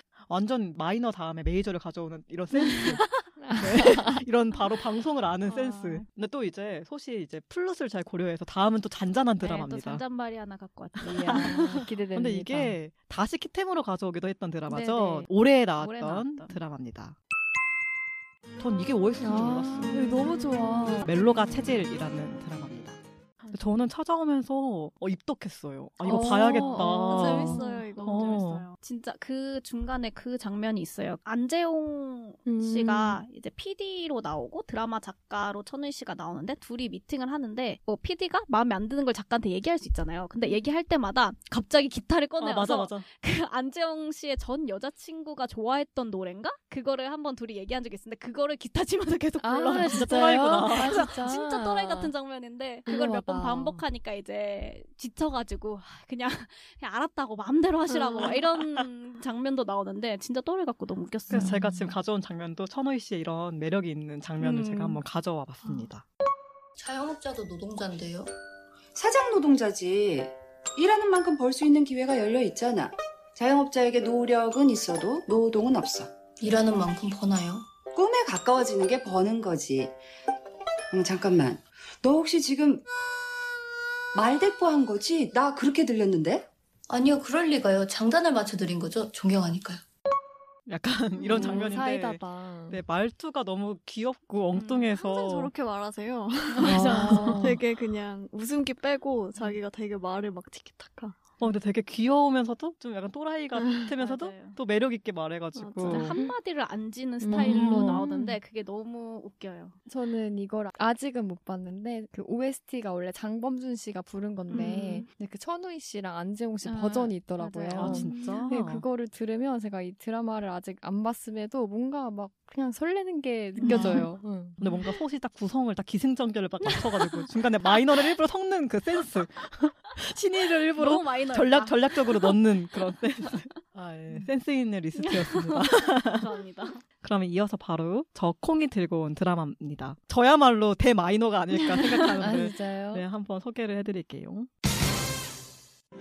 완전 마이너 다음에 메이저를 가져오는 이런 센스. 네. 이런 바로 방송을 아는 센스. 근데 또 이제 소시 이제 플롯을 잘 고려해서 다음은 또 잔잔한 네, 또 드라마입니다. 잔잔바리 하나 갖고 왔지 기대됩니다. 근데 이게 다시 키템으로 가져오기도 했던 드라마죠. 네네. 올해 올해 나왔던 나왔던. 드라마입니다. 전 이게 OST인 줄 알았어요. 너무 좋아. 멜로가 체질이라는 드라마입니다. 근데 저는 찾아오면서 어, 입덕했어요. 아, 이거 어, 봐야겠다. 어, 재밌어요, 이거. 어. 진짜 그 중간에 그 장면이 있어요. 안재홍 음. 씨가 이제 PD로 나오고 드라마 작가로 천은 씨가 나오는데 둘이 미팅을 하는데 뭐 PD가 마음에 안 드는 걸 작가한테 얘기할 수 있잖아요. 근데 얘기할 때마다 갑자기 기타를 아, 꺼내서 맞아 맞아. 그 안재홍 씨의 전 여자친구가 좋아했던 노래인가? 그거를 한번 둘이 얘기한 적이 있는데 그거를 기타 치면서 계속 아, 불러. 진짜요? 또라이구나. 아, 그래서 진짜. 진짜 또라이 같은 장면인데 그걸 몇 번 우와. 반복하니까 이제 지쳐가지고 아, 그냥, 그냥 알았다고 마음대로 하시라고 막 이런 음. 장면도 나오는데 진짜 또라이 같고 너무 웃겼어요. 그래서 제가 지금 가져온 장면도 천호희 씨의 이런 매력이 있는 장면을 음. 제가 한번 가져와 봤습니다. 자영업자도 노동자인데요. 사장 노동자지. 일하는 만큼 벌 수 있는 기회가 열려 있잖아. 자영업자에게 노력은 있어도 노동은 없어. 일하는 만큼 버나요? 꿈에 가까워지는 게 버는 거지. 음, 잠깐만. 너 혹시 지금 말대꾸 한 거지? 나 그렇게 들렸는데? 아니요, 그럴 리가요. 장단을 맞춰드린 거죠. 존경하니까요. 약간 이런 장면인데 음, 사이다다. 네, 말투가 너무 귀엽고 엉뚱해서 음, 어. 항상 저렇게 말하세요. 맞아. 네, 되게 그냥 웃음기 빼고 자기가 되게 말을 막 티키타카. 어, 근데 되게 귀여우면서도 좀 약간 또라이 같으면서도 음. 맞아요. 어, 또 매력 있게 말해가지고 진짜 한마디를 안 지는 스타일로 음. 나오는데 그게 너무 웃겨요. 저는 이걸 아직은 못 봤는데 그 OST가 원래 장범준 씨가 부른 건데 근데 그 천우희 씨랑 안재홍 씨 아, 버전이 있더라고요. 맞아요. 음. 아 진짜? 음. 네, 그거를 들으면 제가 이 드라마를 아직 안 봤음에도 뭔가 막 그냥 설레는 음. 게 느껴져요. 응. 근데 뭔가 소시 딱 구성을 딱 기승전결을 딱 맞춰가지고 중간에 마이너를 일부러 섞는 그 센스 신의를 일부러 너무 마이너였다. 음. 전략 전략적으로 넣는 그런 센스 아, 예. 센스 있는 리스트였습니다. 감사합니다. 그러면 이어서 바로 저 콩이 들고 온 드라마입니다. 저야말로 대마이너가 아닐까 아 생각하는데 진짜요? 네, 한번 소개를 해드릴게요. 음.